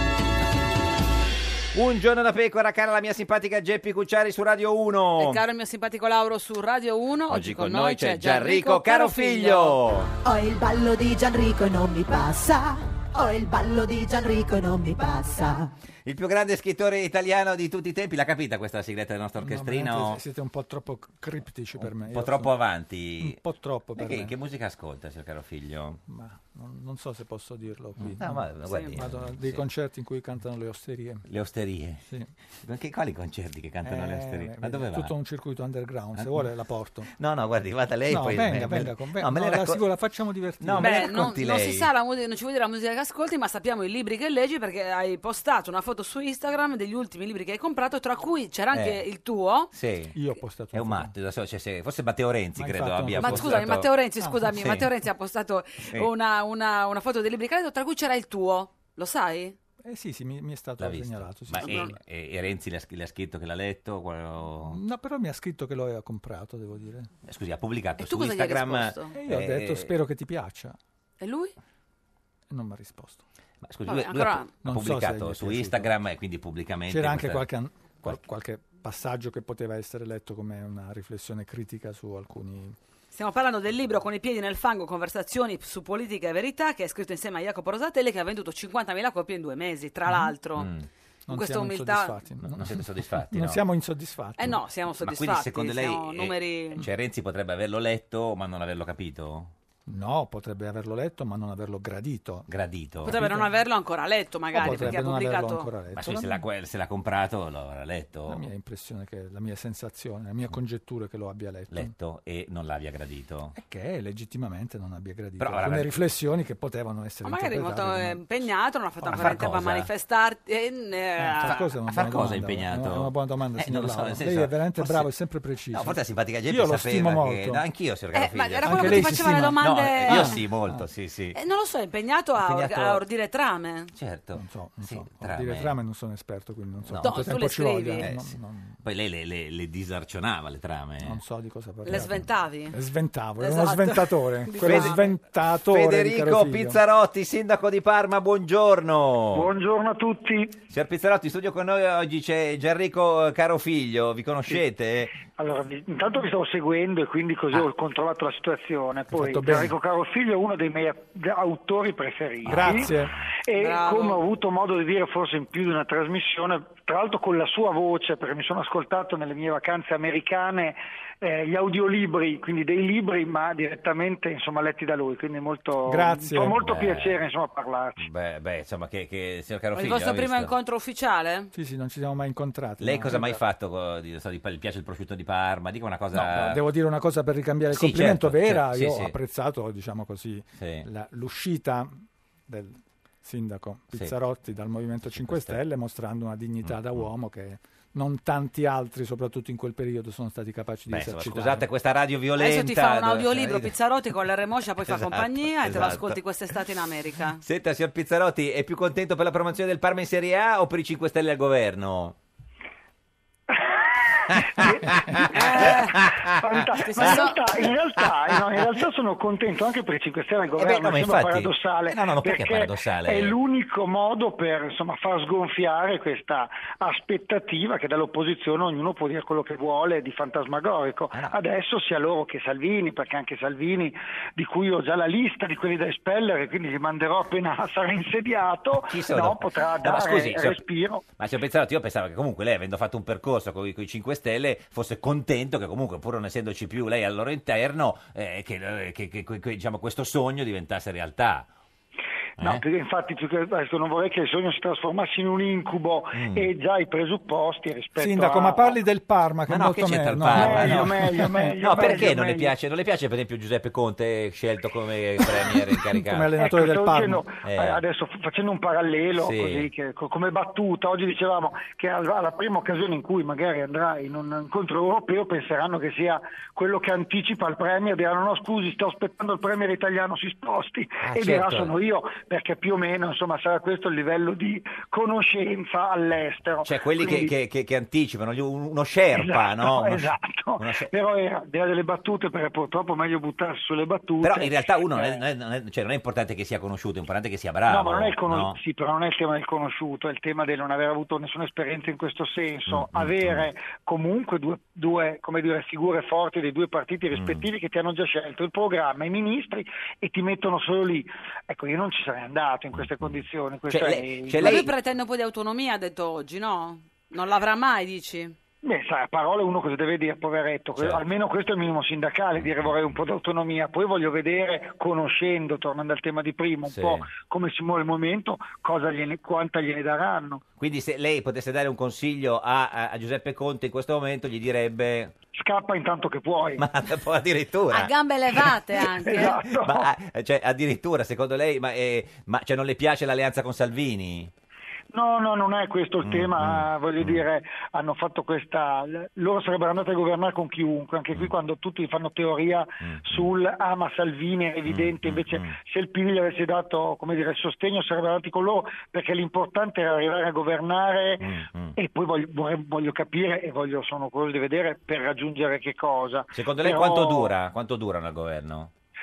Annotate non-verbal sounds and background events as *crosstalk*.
Un giorno da pecora, cara la mia simpatica Geppi Cucciari su Radio 1. E caro il mio simpatico Lauro su Radio 1, oggi, Oggi con noi c'è Gianrico Caro Carofiglio. Ho il ballo di Gianrico e non mi passa. Ho il ballo di Gianrico e non mi passa. Il più grande scrittore italiano di tutti i tempi. L'ha capita questa sigletta del nostro orchestrino? veramente un Siete un po' troppo criptici per me. po' Io troppo sono- avanti. Un po' troppo Ma per Che, me. che musica ascolta, signor caro figlio? Ma non, non so se posso dirlo qui. No, ma- ma guardi, Vado a eh, dei sì. concerti in cui cantano le osterie. Le osterie? Sì. Ma Che, quali concerti che cantano le Eh, osterie? Ma vedi, dove va? Tutto un circuito underground, Ah, se vuole la porto. No, no, guardi, vada lei No, poi... venga, me- venga, con- no, venga. me No, la la racco- si- la facciamo divertire. No, me la Beh, non, racconti non lei. si sa la musica, non ci vuoi dire la musica che ascolti, ma sappiamo i libri che leggi perché hai postato una foto su Instagram degli ultimi libri che hai comprato, tra cui c'era anche Eh. il tuo. Sì. Io ho postato È un matto, da solo, cioè, se- forse Matteo Renzi, Ma Ah, credo, infatti non abbia lo Ma postato... Ah, scusami, Matteo Renzi, scusami, Sì. Matteo Renzi ha postato Sì. una, una- una foto dei libri che ha letto, tra cui c'era il tuo, lo sai? Eh sì, sì, mi, mi è stato L'ha visto. segnalato. sì, Ma sì. e, e- e Renzi le ha, le ha scritto che l'ha letto? Qual- No, però mi ha scritto che lo aveva comprato, devo dire. Scusi, ha pubblicato E tu su cosa gli hai Instagram. risposto? Mm. E io ho detto, eh, spero che ti piaccia. E lui? E non mi ha risposto. ma Scusi, Vabbè, lui, lui ha- ancora- ha, Non so se pubblicato gli è su piaciuto. Instagram e quindi pubblicamente. C'era anche questa- qualche, an- qual- qualche passaggio che poteva essere letto come una riflessione critica su alcuni... Stiamo parlando del libro Con i piedi nel fango, conversazioni su politica e verità, che è scritto insieme a Jacopo Rosatelli, che ha venduto 50.000 copie in due mesi, Mm. tra l'altro. Con Non questa siamo umiltà. insoddisfatti. No, non *laughs* siete soddisfatti? Non no? siamo insoddisfatti. Eh no, siamo Ma soddisfatti. quindi secondo lei siamo eh, numeri... cioè, Renzi potrebbe averlo letto ma non averlo capito? No, potrebbe averlo letto ma non averlo gradito. Gradito? Potrebbe non averlo ancora letto, magari, potrebbe perché ha non averlo pubblicato. ancora letto. Ma scusi, se, l'ha, que- se l'ha comprato lo avrà letto, La mia impressione, che, la mia sensazione, la mia congettura è che lo abbia letto. letto e non l'abbia gradito. Che legittimamente non abbia gradito Però avrà alcune grat- riflessioni che potevano essere Ma magari è interpretate molto eh, come- impegnato, non ha fatto Ma ancora far in tempo a cosa? manifestarti. eh, eh, Far cosa è una a far buona cosa è domanda, impegnato? È una buona domanda, Eh, signor non lo so, Lauro. nel senso, Lei è veramente forse- bravo e sempre preciso. No, forse la simpatica Geppi Io lo sapeva stimo che... molto. no, anch'io, signor Eh, ma Carofiglio. era quello Anche che ti lei si faceva le stima? domande- No, io Ah. sì, molto, sì, sì. eh, non lo so, è impegnato a, or- Impegnato- a ordire trame. Certo. Non so, non No, Dire trame non sono esperto, quindi non so No. quanto No, tu tempo le ci voglia. scrivi. no, Eh, sì. no, Poi lei le, le- le disarcionava le trame. non so di cosa parlare. Le sventavi? Le sventavo, era Esatto. uno *laughs* sventatore. Di quello trame. sventatore. Federico Pizzarotti Pizzarotti, sindaco di Parma, buongiorno. Buongiorno a tutti. Signor Pizzarotti, in studio con noi oggi c'è Gianrico eh, Carofiglio, vi conoscete? Allora, vi- intanto vi stavo seguendo e quindi così Ah. ho controllato la situazione. Poi fatto bene. Enrico Carofiglio è uno dei miei autori preferiti. Grazie. E Bravo. come ho avuto modo di dire forse in più di una trasmissione, tra l'altro con la sua voce, perché mi sono ascoltato nelle mie vacanze americane eh, gli audiolibri, quindi dei libri, ma direttamente insomma letti da lui. Quindi molto, Grazie. mi fa molto Beh. piacere insomma parlarci. Beh, beh, insomma, che, che signor Il Carofiglio. vostro l'ha primo visto? incontro ufficiale? Sì, sì, non ci siamo mai incontrati. Lei no. cosa ha mai fatto? co- di- so, di- le piace il prosciutto di Parma? Dica una cosa. No, devo dire una cosa per ricambiare il Sì, complimento certo, vera, certo, sì, io sì. ho apprezzato, diciamo così, la- l'uscita del sindaco Pizzarotti dal Movimento 5 Stelle mostrando una dignità da uomo che non tanti altri, soprattutto in quel periodo, sono stati capaci di Beh, insomma, esercitare. scusate questa radio violenta. Adesso ti fa un dove- audiolibro Pizzarotti con la remoscia, poi fa Esatto, compagnia e te lo esatto. ascolti quest'estate in America. Senta, signor Pizzarotti, è più contento per la promozione del Parma in Serie A o per i 5 Stelle al governo? Eh, Ti Ma in sono- realtà, in Ah, realtà- no, in realtà sono contento anche per i 5 Stelle al governo, Eh beh, no, ma mi sembra infatti- paradossale, eh, no, no, no, perché è paradossale? è l'unico modo per insomma, far sgonfiare questa aspettativa che dall'opposizione ognuno può dire quello che vuole di fantasmagorico. Eh, Adesso sia loro che Salvini, perché anche Salvini, di cui ho già la lista di quelli da espellere, quindi li manderò appena *laughs* sarà insediato, sono? no, potrà No, ma dare scusi, signor- respiro. *laughs* Ma signor Pizzarotti, io pensavo che comunque lei, avendo fatto un percorso con i 5 Stelle, fosse contento che comunque, pur non essendoci più lei al loro interno, eh, che, eh, che- che- che- che, diciamo, questo sogno diventasse realtà. Eh? No, perché infatti più che- adesso non vorrei che il sogno si trasformasse in un incubo e già i presupposti rispetto Mm. Sindaco, a... ma parli del Parma, che Ma è no, molto che c'entra il meno. Parma? *laughs* no? meglio, meglio, No, perché meglio, non le meglio. piace? Non le piace, per esempio, Giuseppe Conte scelto come premier incaricato? Come allenatore Ecco, del stavo Parma. dicendo, Eh. eh, adesso f- facendo un parallelo Sì. così, che- co- come battuta, oggi dicevamo che al- alla prima occasione in cui magari andrà in un incontro europeo penseranno che sia quello che anticipa il Premier, diranno no scusi sto aspettando il Premier italiano si sposti Ah, e dirà certo. sono io perché più o meno insomma sarà questo il livello di conoscenza all'estero. Cioè, quelli che, Quindi- che- che- che anticipano, gli- uno sherpa, Esatto, no? Uno- esatto. però era al di là delle battute per- purtroppo è meglio buttarsi sulle battute Però in realtà uno non Eh, è, non è- non è- cioè, non è importante che sia conosciuto, è importante che sia bravo. no, ma non è il conos- no? sì, però non è il tema del conosciuto, è il tema del non aver avuto nessuna esperienza in questo senso. Mm, mm, avere comunque due, due, come dire, figure forti dei due partiti Mm. rispettivi che ti hanno già scelto il programma, i ministri e ti mettono solo lì. Ecco, io non ci sarei andato in queste condizioni. Questo Mm, Cioè, è lei- il- Ma lui pretende un po' di autonomia, ha detto oggi, no? Non l'avrà mai, dici? Beh, sai, a parole uno cosa deve dire, poveretto, que- Certo. almeno questo è il minimo sindacale, dire vorrei un po' di autonomia, poi voglio vedere, conoscendo, tornando al tema di prima, un Sì. po' come si muove il momento, cosa gliene- quanta gliene daranno. Quindi se lei potesse dare un consiglio a, a- a Giuseppe Conte in questo momento gli direbbe... Scappa intanto che puoi. Ma poi addirittura... A gambe levate anche. Ma, ah, cioè, addirittura, secondo lei, ma, eh, ma, cioè, non le piace l'alleanza con Salvini? No, no, non è questo Mm, il tema, voglio dire, hanno fatto questa, l- loro sarebbero andati a governare con chiunque, anche Mm. qui quando tutti fanno teoria sul ah ma Salvini è Mm, evidente, invece se il PIL avesse dato, come dire, sostegno sarebbero andati con loro perché l'importante era arrivare a governare Mm. e poi voglio, vorrei- voglio capire e voglio, sono curioso di vedere per raggiungere che cosa. Secondo lei Però- quanto dura? Quanto durano al governo?